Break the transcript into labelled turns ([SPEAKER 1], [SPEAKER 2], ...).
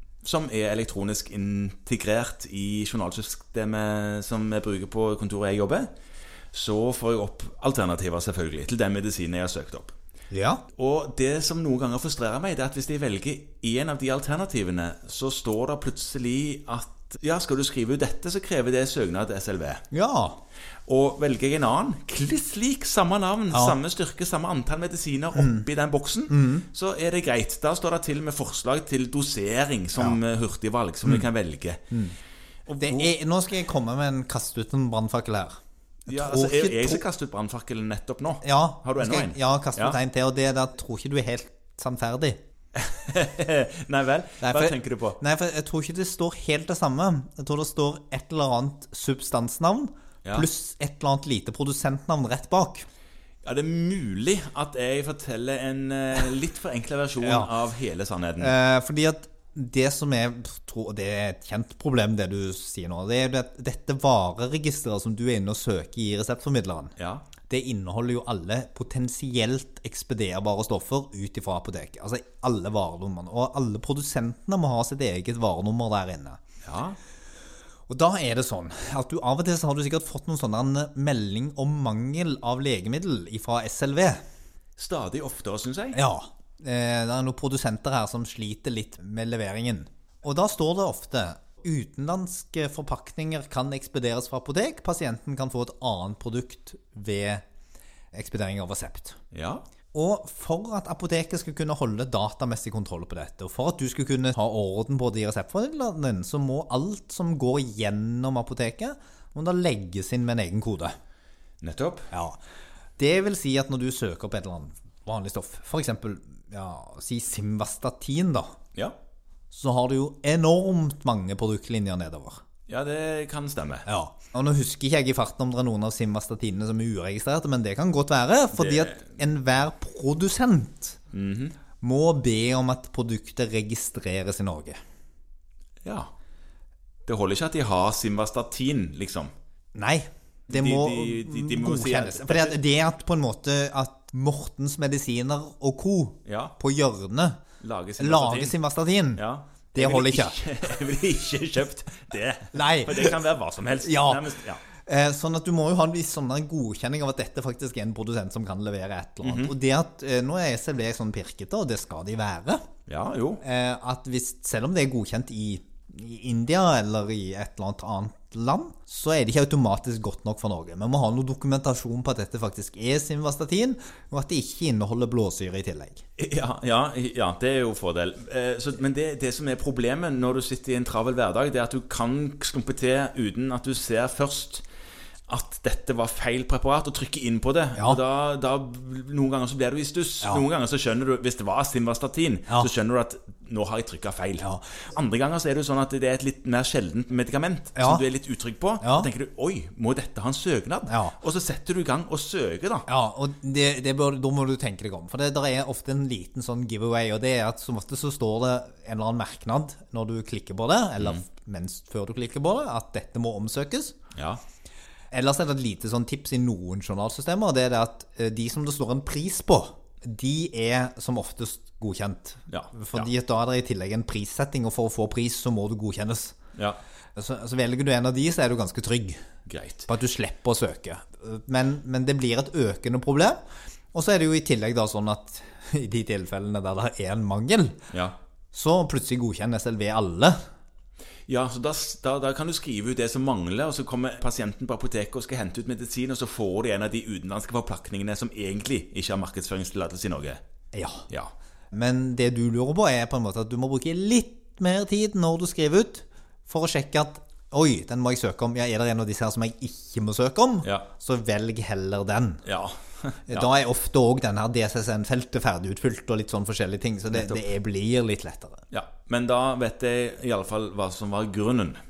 [SPEAKER 1] som er elektronisk integrert i journalsystemet som vi bruker på kontoret jeg jobber, så får jeg opp alternativer selvfølgelig til den medisinen jeg har søkt opp.
[SPEAKER 2] Ja.
[SPEAKER 1] Og det som noen ganger frustrerer meg, det er at hvis de velger en av de alternativene, så står det plutselig at ja, skal du skrive ut dette, så krever det søknad SLV.
[SPEAKER 2] Ja.
[SPEAKER 1] Og velger jeg en annen, kliss lik, samme navn, samme styrke, samme antall medisiner
[SPEAKER 2] Mm.
[SPEAKER 1] oppi den boksen, så er det greit. Da står det til med forslag til dosering som eh, hurtigvalg, som
[SPEAKER 2] Mm.
[SPEAKER 1] vi kan velge. Og
[SPEAKER 2] Det
[SPEAKER 1] hvor-
[SPEAKER 2] er, nå skal jeg komme med en kast ut en brannfakkel her.
[SPEAKER 1] ja,
[SPEAKER 2] tror
[SPEAKER 1] altså, er
[SPEAKER 2] ikke
[SPEAKER 1] er jeg
[SPEAKER 2] to-
[SPEAKER 1] som kastet ut brannfakkelen nettopp nå?
[SPEAKER 2] Ja,
[SPEAKER 1] Har du
[SPEAKER 2] nå skal jeg-
[SPEAKER 1] enda en?
[SPEAKER 2] Ja, kaste ut en til. Og det der tror ikke du er helt sannferdig.
[SPEAKER 1] Nei vel,
[SPEAKER 2] Nei,
[SPEAKER 1] hva
[SPEAKER 2] for-
[SPEAKER 1] tenker du på?
[SPEAKER 2] Nei, for jeg tror ikke det står helt det samme. Jeg tror det står et eller annet substansnavn
[SPEAKER 1] Ja.
[SPEAKER 2] pluss et eller annet lite produsentnavn rett bak.
[SPEAKER 1] Ja, det er mulig at jeg forteller en eh, litt forenkla versjon
[SPEAKER 2] Ja.
[SPEAKER 1] av hele sannheten.
[SPEAKER 2] Eh, fordi at det som er tror, og Det er et kjent problem, det du sier nå. Det er jo det at dette vareregisteret som du er inne og søker i reseptformidleren,
[SPEAKER 1] Ja.
[SPEAKER 2] det inneholder jo alle potensielt ekspederbare stoffer ut ifra apoteket. Altså alle varenumrene. Og alle produsentene må ha sitt eget varenummer der inne.
[SPEAKER 1] ja.
[SPEAKER 2] Og da er det sånn at du av og til så har du sikkert fått noen sånne eh, melding om mangel av legemiddel fra SLV.
[SPEAKER 1] Stadig oftere, syns jeg.
[SPEAKER 2] Ja. eh, Det er noen produsenter her som sliter litt med leveringen. Og da står det ofte utenlandske forpakninger kan ekspederes fra apotek. Pasienten kan få et annet produkt ved ekspedering av resept.
[SPEAKER 1] Ja.
[SPEAKER 2] Og for at apoteket skal kunne holde datamessig kontroll på dette, og for at du skal kunne ha orden på det i reseptfordelingen din, så må alt som går gjennom apoteket, må da legges inn med en egen kode.
[SPEAKER 1] Nettopp.
[SPEAKER 2] Ja. Det vil si at når du søker opp et eller annet vanlig stoff, f.eks. Ja, si Simvastatin, da,
[SPEAKER 1] Ja.
[SPEAKER 2] så har du jo enormt mange produktlinjer nedover.
[SPEAKER 1] Ja, det kan stemme.
[SPEAKER 2] Ja. Og nå husker ikke jeg i farten om det er noen av Simvastatinene som er uregistrerte, men det kan godt være, fordi
[SPEAKER 1] Det- Mhm.
[SPEAKER 2] at enhver produsent må be om at produktet registreres i Norge.
[SPEAKER 1] Ja. Det holder ikke at de har simvastatin, liksom.
[SPEAKER 2] Nei, det
[SPEAKER 1] De-
[SPEAKER 2] må
[SPEAKER 1] de- de- de må si at-
[SPEAKER 2] godkjennes. Fordi at det at på en måte at Mortens Medisiner og co.
[SPEAKER 1] Ja.
[SPEAKER 2] på hjørnet
[SPEAKER 1] Lage simvastatin.
[SPEAKER 2] lager Simvastatin,
[SPEAKER 1] Ja.
[SPEAKER 2] det
[SPEAKER 1] Jeg ville
[SPEAKER 2] holder ikke.
[SPEAKER 1] Jeg ville ikke kjøpt det.
[SPEAKER 2] Nei.
[SPEAKER 1] For det kan være hva som helst.
[SPEAKER 2] Ja.
[SPEAKER 1] Nærmest, ja.
[SPEAKER 2] Eh, Sånn at du må jo ha en viss sånn der godkjenning av at dette faktisk er en produsent som kan levere et eller annet.
[SPEAKER 1] Mhm.
[SPEAKER 2] Og det at eh, nå er SLV sånn pirkete, og det skal de være,
[SPEAKER 1] ja, jo.
[SPEAKER 2] eh, at hvis, selv om det er godkjent i, i India eller i et eller annet annet land, så er det ikke automatisk godt nok for Norge. Vi må ha noe dokumentasjon på at dette faktisk er simvastatin, og at det ikke inneholder blåsyre i tillegg.
[SPEAKER 1] Ja, ja, ja, det er jo fordel. Eh, så, men det, det som er problemet når du sitter i en travel hverdag, det er at du kan skumpe til uten at du ser først at dette var feil preparat, og trykker inn på det.
[SPEAKER 2] Ja.
[SPEAKER 1] Og da, da, noen ganger så blir du i stuss.
[SPEAKER 2] Ja.
[SPEAKER 1] Noen ganger så skjønner du, hvis det var simvastatin,
[SPEAKER 2] Ja.
[SPEAKER 1] så skjønner du at nå har jeg trykka feil.
[SPEAKER 2] Ja.
[SPEAKER 1] Andre ganger så er det jo sånn at det er et litt mer sjeldent medikament
[SPEAKER 2] Ja.
[SPEAKER 1] som du er litt utrygg på.
[SPEAKER 2] Ja.
[SPEAKER 1] Så tenker du oi, må dette ha en søknad?
[SPEAKER 2] Ja.
[SPEAKER 1] Og så setter du i gang og søker, da.
[SPEAKER 2] Ja, og det, det bør, da må du tenke deg om. For det der er ofte en liten sånn giveaway, og det er at som ofte så står det en eller annen merknad når du klikker på det, eller mens før du klikker på det, at dette må omsøkes.
[SPEAKER 1] Ja.
[SPEAKER 2] Ellers er det et lite sånn tips i noen journalsystemer, og det er det at eh, de som det står en pris på, de er som oftest godkjent.
[SPEAKER 1] Ja,
[SPEAKER 2] Fordi at da er det i tillegg en prissetting, og for å få pris så må du godkjennes.
[SPEAKER 1] ja.
[SPEAKER 2] Så, så velger du en av de, så er du ganske trygg
[SPEAKER 1] Greit.
[SPEAKER 2] på at du slipper å søke. Men, men det blir et økende problem. Og så er det jo i tillegg da sånn at i de tilfellene der det er en mangel,
[SPEAKER 1] Ja.
[SPEAKER 2] så plutselig godkjenner SLV alle.
[SPEAKER 1] Ja, så da, da, da kan du skrive ut det som mangler, og så kommer pasienten på apoteket og skal hente ut medisin, og så får de en av de utenlandske forplakningene som egentlig ikke har markedsføringstillatelse i Norge.
[SPEAKER 2] Ja.
[SPEAKER 1] Ja.
[SPEAKER 2] Men det du lurer på, er på en måte at du må bruke litt mer tid når du skriver ut, for å sjekke at Oi, den må jeg søke om. Ja, er det en av disse her som jeg ikke må søke om?
[SPEAKER 1] Ja.
[SPEAKER 2] Så velg heller den.
[SPEAKER 1] Ja.
[SPEAKER 2] Da er ofte òg denne her DSSN-feltet ferdig utfylt og litt sånn forskjellige ting, så det, det blir litt lettere.
[SPEAKER 1] ja. Men da vet jeg iallfall hva som var grunnen.